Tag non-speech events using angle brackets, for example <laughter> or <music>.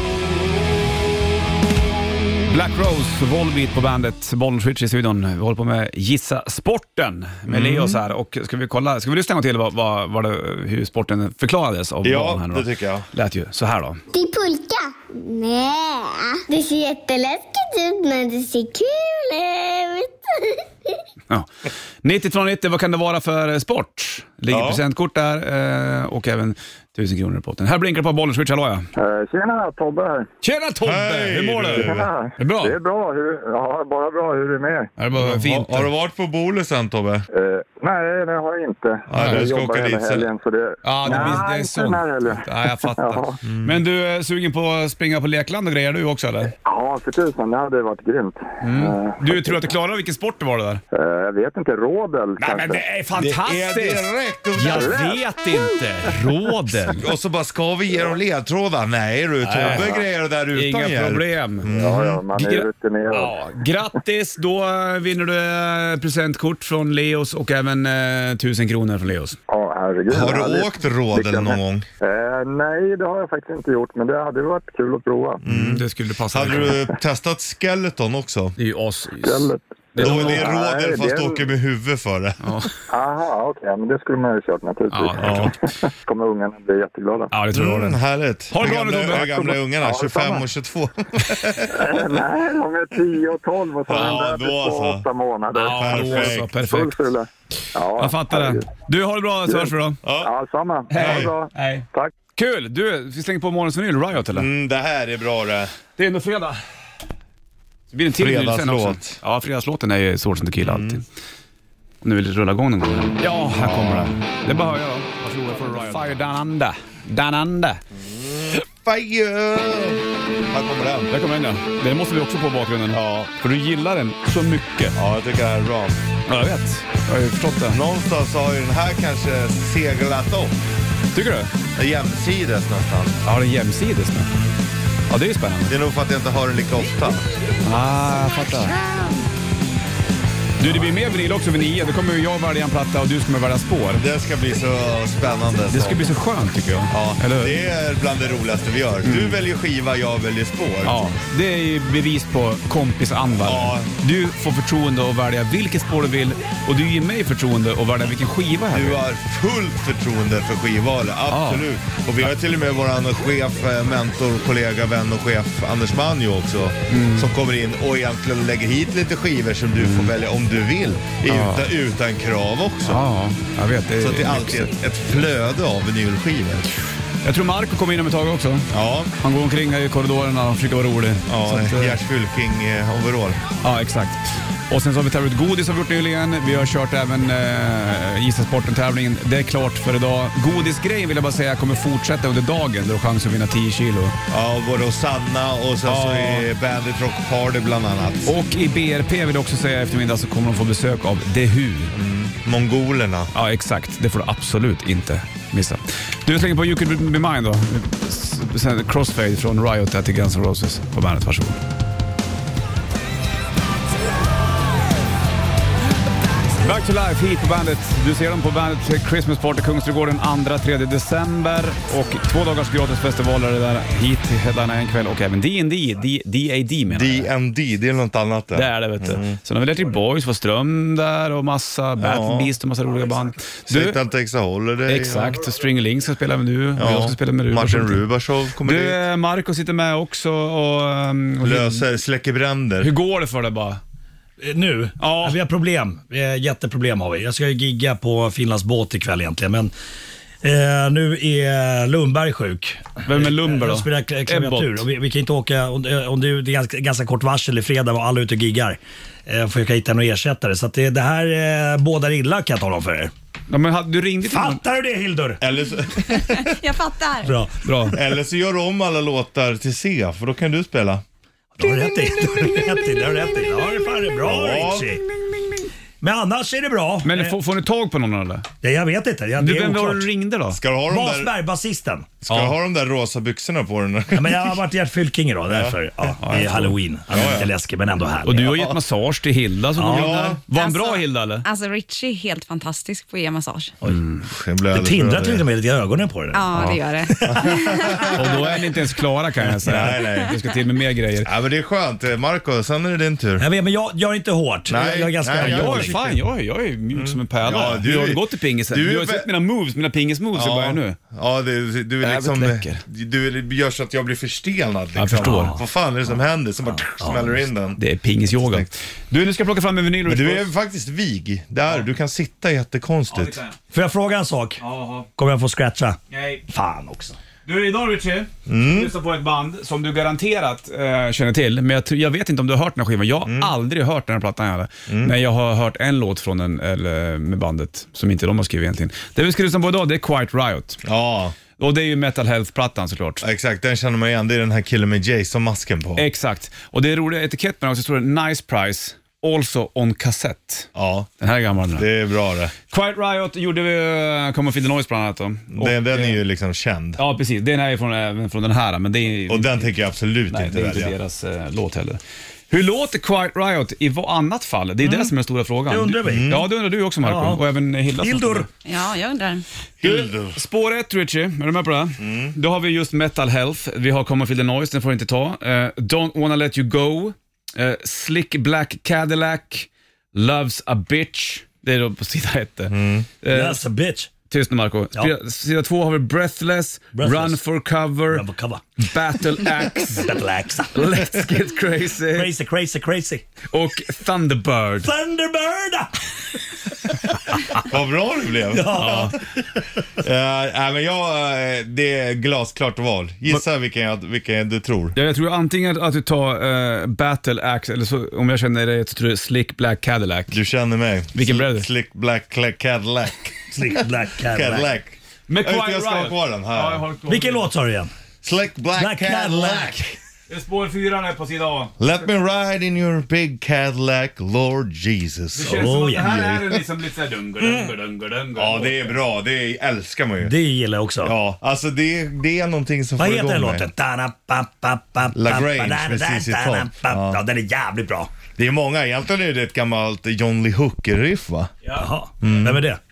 Black Rose, Volbeat på bandet, Bollnäs Switch i studion. Vi håller på med Gissa Sporten med Mm. Leos här. Och ska vi kolla, ska vi lyssna en gång till vad, vad, vad det, hur sporten förklarades av barn Ja, här nu det då? tycker jag. Lät ju så här då. Det är pulka. Nej, det ser jätteläskigt ut men det ser kul ut. Ja. 9290, vad kan det vara för eh, sport? Ligger Ja. presentkort där eh, och även Tusen kronor i potten. Här blinkar det på bollen, switch, hallå ja. Eh, Tjena, Tobbe här. Tjena Tobbe! Hej, Hur mår du? du. Är det bra? Det är bra. Hur, ja, bara bra. Hur är det med? Ja, det var fint. Har, har du varit på Bolusen Tobbe? Eh, nej, det har jag inte. Ja, du jag ska jobbar åka hela dit sen. helgen. Så det, Ja, det, blir, det är inte sånt. den här heller. Ja, jag fattar. Mm. Ja. Men du, är sugen på att springa på lekland och grejer du också eller? Ja, för tusan. Det hade varit grymt. Mm. Eh, Du, tror att du klarar vilken sport det var det där? eh, jag vet inte. Rodel Nej, men kanske? det är Det fantastiskt! är direkt Jag under. vet inte. Råden. Och så bara, ska vi ge dem ledtrådar? Nej du, Tobbe grejer det där utan Inga hjälp. problem. Ja, ja, man är Gra- rutinerad. Mm. Ja, grattis! Då eh, vinner du eh, presentkort från Leos och även eh, 1000 kronor från Leos. Ja, herregud. Har du Härligt. åkt Rodel Vilken- någon gång? Eh, nej, det har jag faktiskt inte gjort, men det hade varit kul att prova. Mm. Det skulle passa. Hade dig. du testat Skeleton också? Det är ju as. Istället. Då är det Nej, Rodel fast det du är- åker med huvudet för det. Aha, okej. Men det skulle man ju kört naturligtvis. Ja, <laughs> kommer ungarna bli jätteglada. Ja, det tror jag Mm, det. härligt. Ha det Hur bra nu, gamla- Tobbe. Hur gamla är ungarna? Ja, 25 detsamma. och 22? <laughs> Nej, de är 10 och 12 och så Ja, är de där då till två så. och åtta månader. alltså. Ja, då så. Perfekt. Perfekt. Full fulle. Ja, Jag fattar det. herregud. Du, har det bra så hörs vi då. Ja. Ja, samma. Ha det bra. Hej. Tack. Kul! Du, vi slänger på morgonens vinyl, Riot eller? Mm, det här är bra det. Det är ändå fredag. Det blir en till vinyl sen också. Fredagslåt. Mm. Ja, fredagslåten är ju Swords and Tequila alltid. Om du vill rulla igång någon gång. Ja, här kommer den. Det behöver jag då. Varsågoda för Riot. Fire down under. Down under. Fire! Här kommer den. Där kommer den ja. Den måste vi också på bakgrunden. Ja. För du gillar den så mycket. Ja, jag tycker det här är bra. Ja, jag vet. Jag har ju förstått det. Någonstans har ju den här kanske seglat upp. Tycker du? Jämsides nästan. Ja, den är jämsides nu. Ja, det är ju spännande. Det är nog för att jag inte hör den lika ofta. Ah, jag fattar. Du, det blir mer vinyl också vid nio. Då kommer ju jag välja en platta och du kommer välja spår. Det ska bli så spännande. Det så. ska bli så skönt tycker jag. Ja, Eller hur? Mm. det är bland det roligaste vi gör. Du väljer skiva, jag väljer spår. Ja, det är ju bevis på kompisanda. Ja. Du får förtroende att välja vilket spår du vill och du ger mig förtroende att välja vilken skiva jag Du vill. har fullt förtroende för skivvalet, absolut. Och vi har till och med våran chef, eh, mentor, kollega, vän och chef Anders Manjo också. Mm. Som kommer in och egentligen lägger hit lite skivor som du får välja om du vill. Utan, utan krav också. Ja, jag vet. Det är Så att det är alltid lyxigt. ett, ett flöde av vinylskivor. Jag tror Marco kommer in om ett tag också. Ja, Han går omkring här i korridorerna och försöker vara rolig. Så ja att, eh, Gert Fylking-overall. ja, exakt. Och sen så har vi tävlat ut godis har vi gjort nyligen. Vi har kört även eh, Gissa-sporten-tävlingen. Det är klart för idag. Godisgrejen vill jag bara säga kommer fortsätta under dagen. Du har chans att vinna 10 kilo. Ja, både hos Sanna och sen så Ja. är Bandit Rock Party bland annat. Och i BRP vill jag också säga i eftermiddag så kommer de få besök av The Who. Mongolerna. Ja, exakt. Det får du absolut inte missa. Du slänger på You Could Be Mine då. S- Sen Crossfade från Riot här till Guns N' Roses på bandet. Varsågod. Back to life hit på bandet. Du ser dem på bandet Christmas Party Kungsträdgården 2-3 december. Och två dagars gratis festival är det där. Hit headlinar en kväll och även D&D, D- Mm. DAD menar jag. DMD, det är något annat det. Det är det vet du. Sen har vi Electric Boys, var Ström där och massa Battle Beast och massa roliga band. Du, Satan Texas Holiday. Exakt, och String Link ska spela med nu. Ja. och Jag ska spela med Rubars. Martin Rubashov kommer Du, dit. eh, Marco sitter med också och... ehm, och Löser, släcker Hur, hur bränder. går det för dig bara? Eh, Nu? Ja. Vi har problem. Eh, Jätteproblem har vi. Jag ska ju gigga på Finlands båt ikväll egentligen, men eh, nu är Lundberg sjuk. Vem är Lundberg då? Jag spelar kl- klaviatur. Ebbot. Och vi, vi kan inte åka, om, om det är det är ganska, ganska kort varsel i fredag och alla är ute och giggar. Eh, försöka hitta någon ersättare. Så att det, det här eh, bådar illa kan jag tala om för er. Ja, men, ha- du ringde till någon. Fattar du det Hildur? Eller så, Jag fattar. Bra. Bra. eller så gör du om alla låtar till C, för då kan du spela. Det har du rätt i. Det har du rätt i. Det har du rätt i. Ja, det är fan det är bra Ja. Richie. Men annars är det bra. Men Eh, får, får ni tag på någon eller? det, jag vet inte. Jag, det Du, är vem var det oklart. du ringde då? Ska du ha de där, Basberg, basisten. ska du ha de där rosa byxorna på dig nu? Ja, men jag har varit Gert Fylking idag, därför. Ja, det är halloween. Han är lite läskig men ändå härlig. Och du har gett massage till Hilda som går in där. Var han bra Alltså- Hilda eller? Alltså Richie är helt fantastisk på att ge massage. <laughs> Ja, Jag blir Det alldeles tindrar röd. till och med lite i ögonen på dig. det gör det. Och då är ni inte ens klara kan jag säga. Nej, nej. Det ska till med mer grejer. Ja, men det är skönt. Eh, Marco, sen är det din tur. Jag vet, men jag gör inte hårt. Nej, jag, jag är ganska nej, jag Jag är håller fan, jag, är- jag är mjuk som en pärla. Ja, du du, har är- du gått i pingisen? du Du, är har ju vä- sett mina moves, mina pingismoves i början nu. Ja, du, du är Jävligt liksom... läcker. Du gör så att jag blir förstelnad liksom. Jag förstår. Vad fan är det som händer? Som bara smäller in den. Det är pingisyoga. Du, nu ska jag plocka fram en vinyl. Men du är faktiskt vig. Där, du kan sitta jättekonstigt. Får jag fråga en sak? Jaha. Kommer jag få scratcha? Nej. Fan också. Du, idag Richie, Mm. lyssnar på ett band som du garanterat eh, känner till, men jag, tror- jag vet inte om du har hört den här skivan. Jag har Mm. aldrig hört den här plattan heller. Men jag har hört en låt från den, eller, med bandet, som inte de har skrivit egentligen. Det vi ska lyssna på idag, det är Quiet Riot. Ja. Och det är ju Metal Health-plattan såklart. Exakt, den känner man igen. Det är den här killen med Jason-masken på. Exakt. Och det är roliga etiketten också, så står det Nice Price, also on cassette. Ja. Den här är gammal den här. Det är bra det. Quiet Riot gjorde vi eh, Come and Feed the Noise bland annat. Då. Och, Den, den är eh, ju liksom känd. Ja, precis. Den här är från, även från den här, men det är Och den tänker jag absolut Nej, inte det är välja. inte deras eh, låt heller. Hur låter Quiet Riot i vad annat fall? Det är det som är den stora frågan. Mm. Det undrar vi. Du- Ja, det undrar du också Marco Ja. och även Hilda. som Hildur. står där. Ja, jag undrar. Du, spår ett Richie, är du med på det? Mm. Då har vi just Metal Health, vi har Come and Feel the Noise, den får du inte ta. Eh, Don't Wanna Let You Go, eh, Slick Black Cadillac, Loves A Bitch. Det är då på sida ett. det. Eh, That's a bitch. Tyst nu Marco. Ja. Sida, sida två har vi Breathless, Breathless. Run for cover, Rubber cover. <laughs> Battle Axe, Battle axe. Let's Get Crazy Crazy, crazy, crazy. och Thunderbird. Thunderbird! Vad bra du blev. Ja. Eh, nej, men jag, eh, det är glasklart val. Gissa vilken, jag, vilken du tror. Ja, jag tror antingen att du tar eh, Battle Axe, eller så, om jag känner dig så tror jag Slick Black Cadillac. Du känner mig. Vilken Sl- blev det? Slick Black Cla- Cadillac. Slick Black Cadillac. Cadillac. Jag vet inte, jag ska ha kvar den här. Vilken låt sa du igen? Slick Black, Black Cadillac. Cadillac. Spår fyran är på sida A. Let me ride in your big Cadillac, Lord Jesus. känns som att det här är liksom lite såhär dunga-dunga-dunga-dunga. Oh, Ja, det är bra. Det älskar man ju. Det gillar jag också. Ja, alltså det, det är någonting som Vad får heter igång den mig. låten? Tana, pa, pa, pa, Lagrange pa, da, da, precis i da, topp. da, pa. Ja. Ja, den är jävligt bra. Det är många. Egentligen är det ett gammalt John Lee Hooker-riff va? Jaha, vem är det?